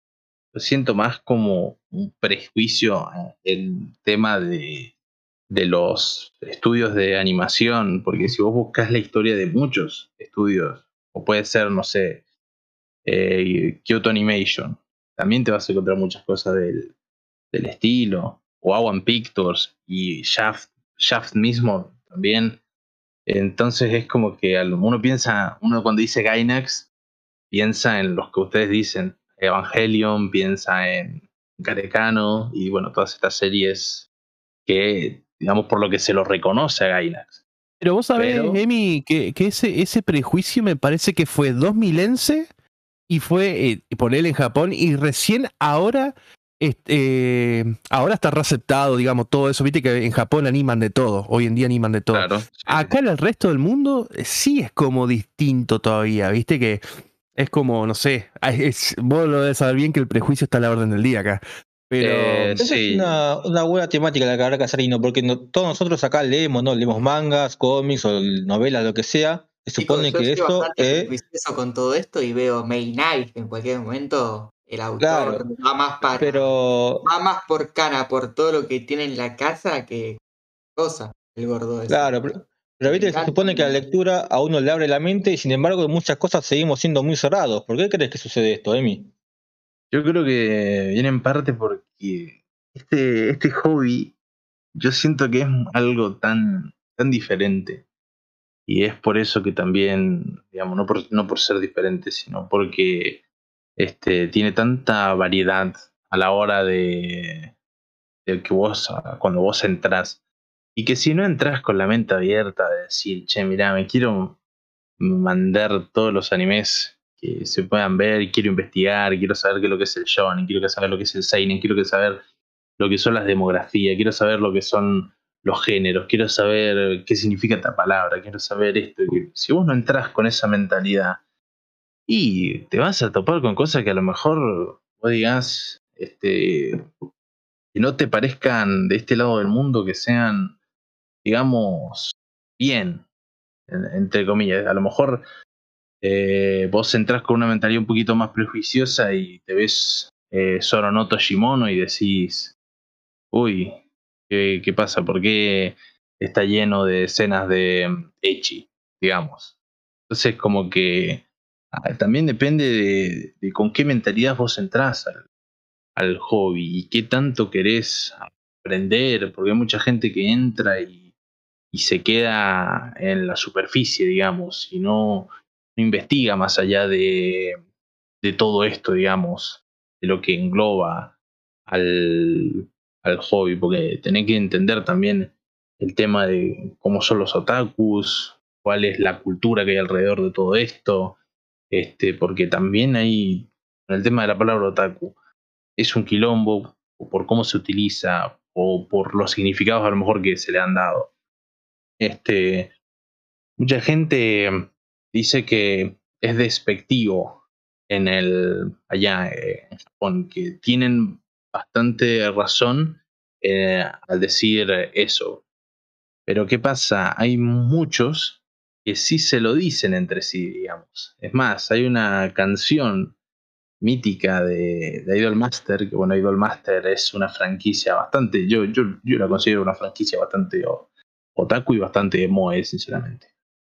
Siento más como un prejuicio a el tema de, de los estudios de animación, porque si vos buscas la historia de muchos estudios, o puede ser, no sé, eh, Kyoto Animation, también te vas a encontrar muchas cosas del, del estilo, o Awan Pictures y Shaft, Shaft mismo también. Entonces es como que uno piensa, uno cuando dice Gainax, piensa en los que ustedes dicen, Evangelion, piensa en Carecano y bueno, todas estas series que, digamos, por lo que se lo reconoce a Gainax. Pero vos sabés, Pero- Emi, que, que ese, ese prejuicio me parece que fue 2000ense y fue eh, en Japón y recién ahora, este, eh, ahora está reaceptado, digamos, todo eso. Viste que en Japón animan de todo, hoy en día animan de todo. Claro. sí, sí. Acá en el resto del mundo eh, sí es como distinto todavía, viste que es como, no sé, ay, es- vos lo debes saber bien que el prejuicio está a la orden del día acá. Pero Eh, Esa Sí. es una, una buena temática la que habrá que hacer, Ino, porque no- todos nosotros acá leemos, ¿no? Leemos mangas, cómics o novelas, lo que sea. Se supone yo que esto prejuicioso con todo esto y veo May Night en cualquier momento el autor Claro, va más para Pero. va más por cana por todo lo que tiene en la casa que cosa el gordo ese. Claro, pero, pero viste, se supone que la lectura a uno le abre la mente y sin embargo en muchas cosas seguimos siendo muy cerrados. ¿Por qué crees que sucede esto, Emi? Yo creo que viene en parte porque este, este hobby yo siento que es algo tan, tan diferente. Y es por eso que también, digamos, no por, no por ser diferente, sino porque este, tiene tanta variedad a la hora de, de que vos, cuando vos entras. Y que si no entras con la mente abierta de decir, che, mirá, me quiero mandar todos los animes que se puedan ver, quiero investigar, quiero saber qué es lo que es el shonen, quiero saber lo que es el seinen, quiero saber lo que son las demografías, quiero saber lo que son los géneros, quiero saber qué significa esta palabra, quiero saber esto. Si vos no entras con esa mentalidad y te vas a topar con cosas que a lo mejor vos digas, este, que no te parezcan de este lado del mundo, que sean, digamos, bien, entre comillas. A lo mejor eh, vos entras con una mentalidad un poquito más prejuiciosa y te ves eh, Soronoto Shimono y decís, uy, ¿qué, ¿qué, pasa? ¿Por qué está lleno de escenas de mm, Echi, digamos? Entonces, como que ah, también depende de, con qué mentalidad vos entrás al, al, hobby y qué tanto querés aprender, porque hay mucha gente que entra y, y se queda en la superficie, digamos, y no, investiga más allá de, todo esto, digamos, de lo que engloba al, al hobby, porque tenés que entender también el tema de cómo son los otakus, cuál es la cultura que hay alrededor de todo esto, este, porque también hay, el tema de la palabra otaku, es un quilombo por cómo se utiliza o por los significados a lo mejor que se le han dado. Este, mucha gente dice que es despectivo en el allá eh, en Japón, que tienen bastante razón eh, al decir eso. Pero ¿qué pasa? Hay muchos que sí se lo dicen entre sí, digamos. Es más, hay una canción mítica de, de Idol Master, que bueno, Idol Master es una franquicia bastante, yo, yo, yo la considero una franquicia bastante otaku y bastante moe, sinceramente.